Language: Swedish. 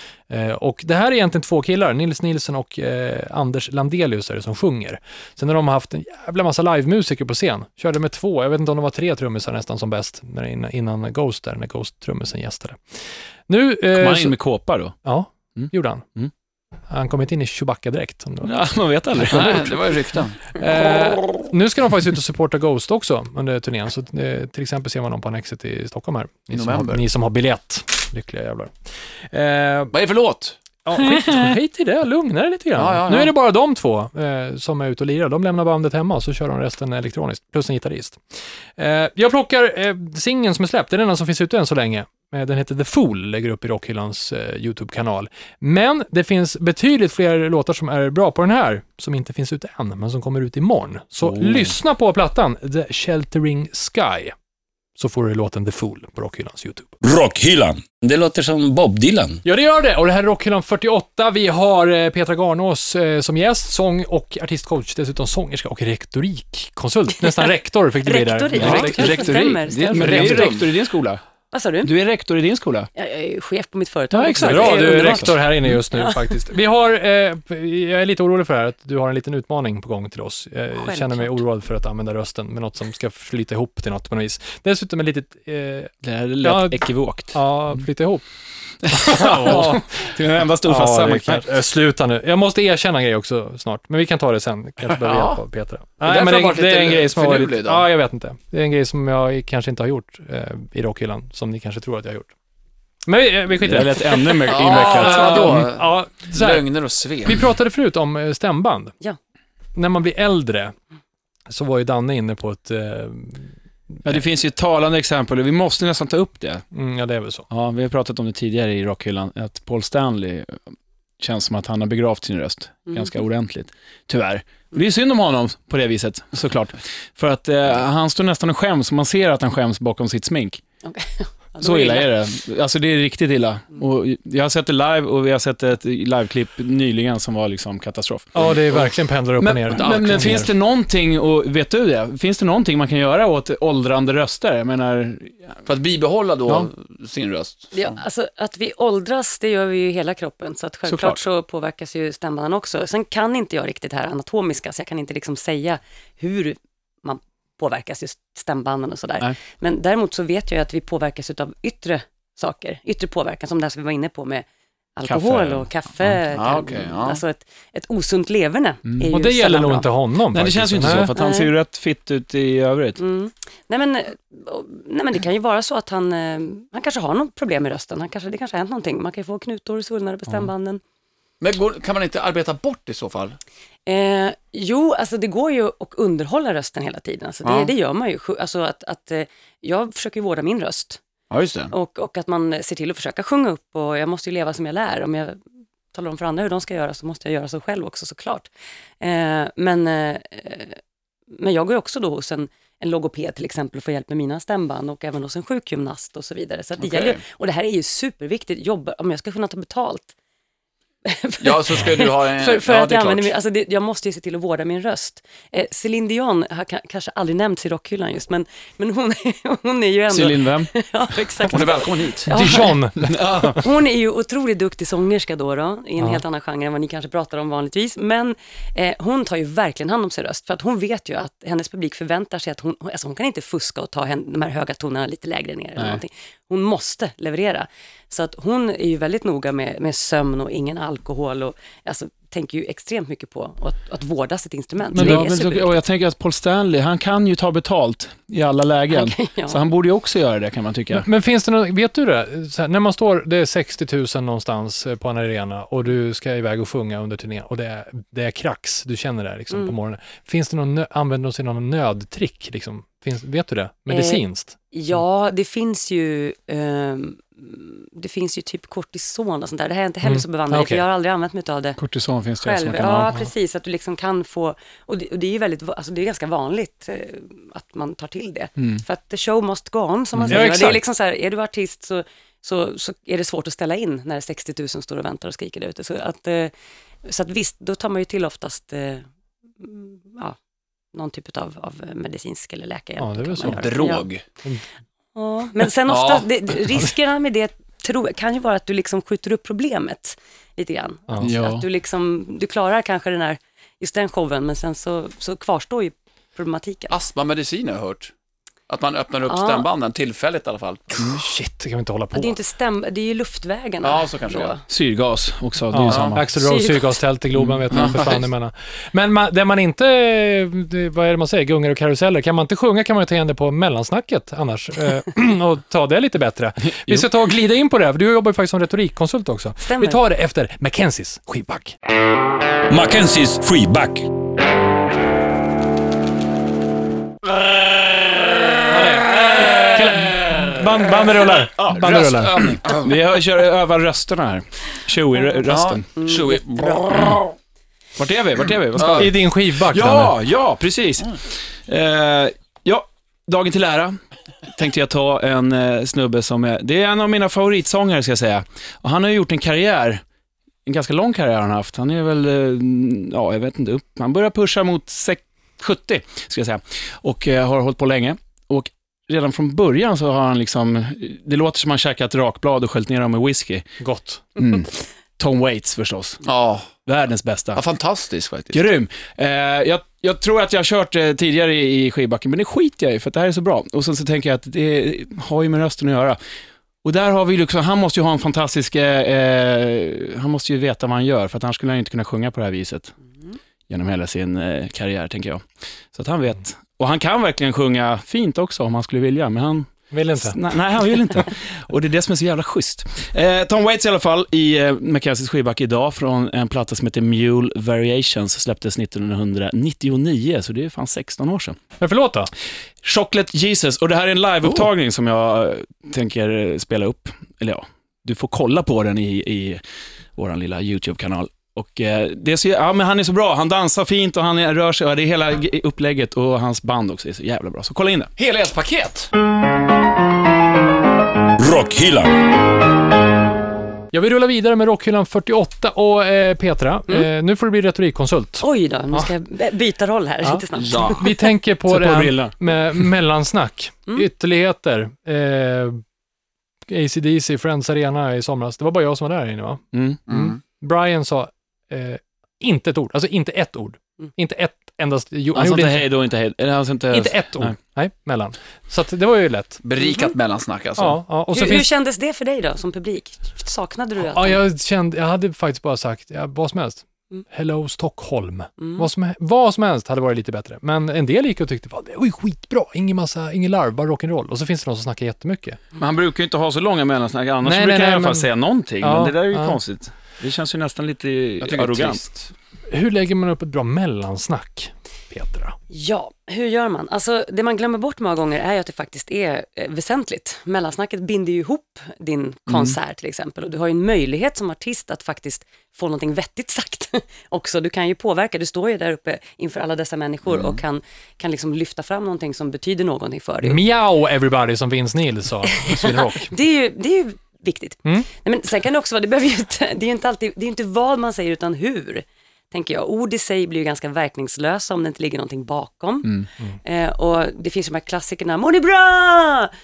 Eh, Och det här är egentligen två killar, Nils Nilsson och eh, Anders Landelius är det som sjunger. Sen har de haft en jävla massa livemusiker på scen. Körde med två, jag vet inte om de var tre trummisar nästan som bäst, innan, Ghost där, när Ghost-trummisen gästade. Nu... Kom han så- in med kåpa då? Ja, Mm. gjorde han. Mm. Han kom inte in i Chewbacca-dräkt. Som det var. Ja, man vet aldrig. Nej, det var ju rykten. Eh, nu ska de faktiskt ut och supporta Ghost också under turnén. Så eh, till exempel ser man dem på Annexet i Stockholm här. Ni, I som har, ni som har biljett. Lyckliga jävlar. Eh, Vad är det för låt? ja, skit, skit i det, lugna dig lite grann. Ja, ja, ja. Nu är det bara de två eh, som är ute och lirar. De lämnar bandet hemma och så kör de resten elektroniskt, plus en gitarrist. Eh, jag plockar eh, singeln som är släppt, det är den enda som finns ute än så länge. Eh, Den heter The Fool, lägger upp i Rockhyllans eh, YouTube-kanal. Men det finns betydligt fler låtar som är bra på den här, som inte finns ute än, men som kommer ut imorgon. Så Oh. lyssna på plattan, The Sheltering Sky, så får du låten The Fool på Rockhyllans YouTube. Rockhyllan. Det låter som Bob Dylan. Ja, det gör det. Och det här är Rockhyllan 48. Vi har eh, Petra Garnås eh, som gäst, sång och artistcoach, dessutom sångerska och rektorikkonsult. Nästan rektor fick det bli där. Rektorik, Ja, rektorik. stämmer. Det, du är Rektor. rektor i din skola. Vad sa du? Du är rektor i din skola. Jag är chef på mitt företag. Ja, exakt. Bra, du är rektor här inne just nu faktiskt. Vi har, eh, jag är lite orolig för det här, att du har en liten utmaning på gång till oss. Jag Självklart. känner mig oroad för att använda rösten med något som ska flyta ihop till något på något vis. Dessutom ett litet, eh, Det här lät Ja. ekivokt. ja, flyta ihop. Ja. Till en enda stor kanske- eh, Sluta nu. Jag måste erkänna en grej också snart, men vi kan ta det sen. Kanske behöver Ja. hjälp av Petra. Nej, men det, det är en grej som har varit... Ja, jag vet inte. Det är en grej som jag kanske inte har gjort eh, i rockhyllan, som ni kanske tror att jag har gjort. Men vi, eh, vi skiter Det i det. lät ännu mer invecklat. vadå? Ja, så här. Lögner och svek. Vi pratade förut om eh, stämband. Ja. När man blir äldre så var ju Danne inne på ett... Eh, Ja, det finns ju talande exempel och vi måste nästan ta upp det. mm, ja, det är väl så. Ja, vi har pratat om det tidigare i rockhyllan, att Paul Stanley eh, känns som att han har begravt sin röst Mm. ganska ordentligt. Tyvärr. Och det är synd om honom på det viset, såklart. För att eh, han står nästan och skäms, man ser att han skäms bakom sitt smink. Okej. då Så illa är det. Alltså det är riktigt illa. Och jag har sett det live och vi har sett ett liveklipp nyligen som var liksom katastrof. Ja, det är verkligen pendlar upp och Men, ner. men, men finns det någonting, och vet du det? Finns det någonting man kan göra åt åldrande röster? Jag menar, För att bibehålla då Ja. sin röst. Ja, alltså att vi åldras, det gör vi ju i hela kroppen, så att självklart så påverkas ju stämbanden också. Sen kan inte jag riktigt det här anatomiska, så jag kan inte liksom säga hur man påverkas just stämbanden och sådär. Nej. Men däremot så vet jag ju att vi påverkas av yttre saker, yttre påverkan, som det här som vi var inne på med alkohol Kaffe. och kaffe. Ja, okej, ja. Alltså ett, ett osunt leverne är ju Och det gäller nog bra. inte honom nej det faktiskt. känns ju inte Nej. så, för att han Nej. ser ju rätt fitt ut i övrigt. Mm. Nej, men, och- nej men det kan ju vara så att han, eh, han kanske har något problem med rösten. Han kanske, det kanske har hänt någonting. Man kan ju få knutor, svullnader på stämbanden. Men går, kan man inte arbeta bort i så fall? Eh, jo, alltså det går ju att underhålla rösten hela tiden. Alltså det, Ja. det gör man ju. Alltså att, att, eh, jag försöker ju vårda min röst Ja, just det. och, och att man ser till att försöka sjunga upp och jag måste ju leva som jag lär. Om jag talar om för andra hur de ska göra så måste jag göra så själv också såklart. Eh, men, eh, men jag går ju också då hos en, en logoped till exempel och får hjälp med mina stämband och även hos en sjukgymnast och så vidare. Så det Okej. gäller, och det här är ju superviktigt, jobba, om jag ska kunna ta betalt Ja, så ska du ha en... för, för ja, att är jag använder min, alltså det, jag måste ju se till att vårda min röst. Eh, Céline Dion har ka- kanske aldrig nämnts i rockhyllan just, men, men hon, hon är ju ändå... Céline vem? ja, exakt. Hon är välkommen hit. Ja, Dijon. hon är ju otroligt duktig sångerska då, då i en Ja. helt annan genre än vad ni kanske pratar om vanligtvis. Men eh, hon tar ju verkligen hand om sin röst, för att hon vet ju att hennes publik förväntar sig att hon, alltså hon kan inte fuska och ta de här höga tonerna lite lägre ner. Eller Nej. någonting. Hon måste leverera. Så att hon är ju väldigt noga med, med sömn och ingen alkohol och alltså, tänker ju extremt mycket på att, att vårda sitt instrument. Men ja, men och jag tänker att Paul Stanley, han kan ju ta betalt i alla lägen. Han kan- ja. Så han borde ju också göra det kan man tycka. Men finns det något, vet du det? Så här, när man står, det är 60 000 någonstans eh, på en arena och du ska iväg och sjunga under turnén och det är, det är krax, du känner det liksom Mm. på morgonen. Finns det någon, använder de sig av någon nödtrick liksom? Finns, vet du det? Medicinskt? Ja, det finns ju ehm, det finns ju typ kortison och sånt där. Det här är inte heller Mm. så bevandrad Okej. för jag har aldrig använt mig av det Kortison finns det som själv. kan Ja, ha. precis. Att du liksom kan få, och det, och det är ju väldigt, alltså det är ganska vanligt eh, att man tar till det. Mm. För att the show must go on, som man Mm. Ja, säger. och det är liksom så här, är du artist så, så, så är det svårt att ställa in när 60 000 står och väntar och skriker där ute. Så att, eh, så att visst, då tar man ju till oftast eh, mm, ja, någon typ av, av medicinsk eller läkarhjälp. Ja, det är väl så. göra. Ja. Drog. Ja, men sen ofta, det, det- riskerna med det tror, kan ju vara att du liksom skjuter upp problemet lite grann. Ja. Att, att du liksom, du klarar kanske den här, just den showen, men sen så, så kvarstår ju problematiken. Astmamedicin har jag hört. Att man öppnar upp Ja. stämbanden, tillfälligt i alla fall. Shit, det kan vi inte hålla på. Det är inte stäm, det är ju luftvägarna. Ja, så kanske det är. Syrgas också, det är ju samma. Axel Rose, Syrgas. syrgastält i Globen vet man Mm. för fan emellan. Men man, det man inte, det, vad är det man säger, gungar och karuseller, kan man inte sjunga kan man ju ta igen det på mellansnacket annars eh, och ta det lite bättre. Vi ska ta och glida in på det, för du jobbar ju faktiskt som retorikkonsult också. Stämmer. Vi tar det efter Mackenzies skivback. Mackenzies freeback. Band, bandet rullar. Bandet rullar. Röstövning. Vi har- kör övar rösterna här. Chewie-rösten. Ja, Chewie. Vart är vi? Vart är vi? Vad ska vi? I din skivback, Ja, ja, precis. Eh, ja, dagen till ära tänkte jag ta en eh, snubbe som är, det är en av mina favoritsångare ska jag säga. Och han har ju gjort en karriär, en ganska lång karriär har han haft. Han är väl, eh, ja jag vet inte, upp, han börjar pusha mot sex- 70 ska jag säga. Och eh, har hållit på länge. Och redan från början så har han liksom, det låter som han käkat rakblad och sköljt ner dem med whisky. Gott. Mm. Tom Waits förstås, Ja, världens bästa. ja, fantastiskt faktiskt. Grym. Eh, jag, jag tror att jag har kört eh, tidigare i, i skivbacken, men det skiter jag i för att det här är så bra. Och sen så tänker jag att det har ju med rösten att göra. Och där har vi liksom, han måste ju ha en fantastisk, eh, eh, han måste ju veta vad han gör, för att annars skulle han ju inte kunna sjunga på det här viset. Genom hela sin eh, karriär, tänker jag. Så att han vet. Och han kan verkligen sjunga fint också om han skulle vilja, men han, Vill inte. Nej, nej, han vill inte. Och det är det som är så jävla schysst. Eh, Tom Waits i alla fall i eh, Mackenzies skivback idag från en platta som heter Mule Variations, släpptes 1999, så det är fan 16 år sedan. Men förlåt då? Chocolate Jesus, och det här är en liveupptagning som jag eh, tänker eh, spela upp. Eller ja, du får kolla på den i, i vår lilla YouTube-kanal. Och eh, det är så, ja, men han är så bra, han dansar fint och han är, rör sig, och det är hela upplägget och hans band också är så jävla bra. Så kolla in det. Helhetspaket. Rockhyllan. Jag vill rulla vidare med Rockhyllan 48 och eh, Petra, eh, nu får du bli retorikkonsult. Oj då, nu ska jag b- byta roll här Ja. lite snabbt. Ja. Vi tänker på det här med mellansnack, Mm. ytterligheter. Eh, ACDC, Friends Arena i somras. Det var bara jag som var där inne va? Mm. Mm. Brian sa eh, inte ett ord, alltså inte ett ord. Mm. Inte ett endast, jo, gjorde inte hej då, inte hej. Sa inte... inte ett ord. Nej. Nej. mellan. Så att det var ju lätt. Berikat mellansnack alltså. Ja, ja. Och så hur, hur finns kändes det för dig då, som publik? Saknade du att Ja, jag kände, jag hade faktiskt bara sagt ja, vad som helst. Mm. Hello Stockholm. Mm. Vad, som, vad som helst hade varit lite bättre. Men en del gick och tyckte, "Fan, det var ju skitbra, ingen massa, ingen larv, bara rock'n'roll. Och så finns det någon som snackar jättemycket. Men han brukar ju inte ha så långa mellansnack, annars Nej, brukar nej, han i alla nej, fall men- säga någonting. Ja, men det där är ju ja. konstigt. Det känns ju nästan lite Jag tycker det är arrogant. Hur lägger man upp ett bra mellansnack, Petra? Ja, hur gör man? Alltså, det man glömmer bort många gånger är ju att det faktiskt är eh, väsentligt. Mellansnacket binder ju ihop din konsert till exempel och du har ju en möjlighet som artist att faktiskt få någonting vettigt sagt också. Du kan ju påverka, du står ju där uppe inför alla dessa människor och kan, kan liksom lyfta fram någonting som betyder någonting för dig. Miau everybody, som Vince Neil sa i Sweden Rock. Det är ju, det är ju viktigt. Mm. Nej, men sen kan det också vara, det, behöver ju inte, det är ju inte alltid, det är ju inte vad man säger utan hur. Tänker jag. Ord i sig blir ju ganska verkningslösa om det inte ligger någonting bakom. Eh, och det finns de här klassikerna, mår ni bra?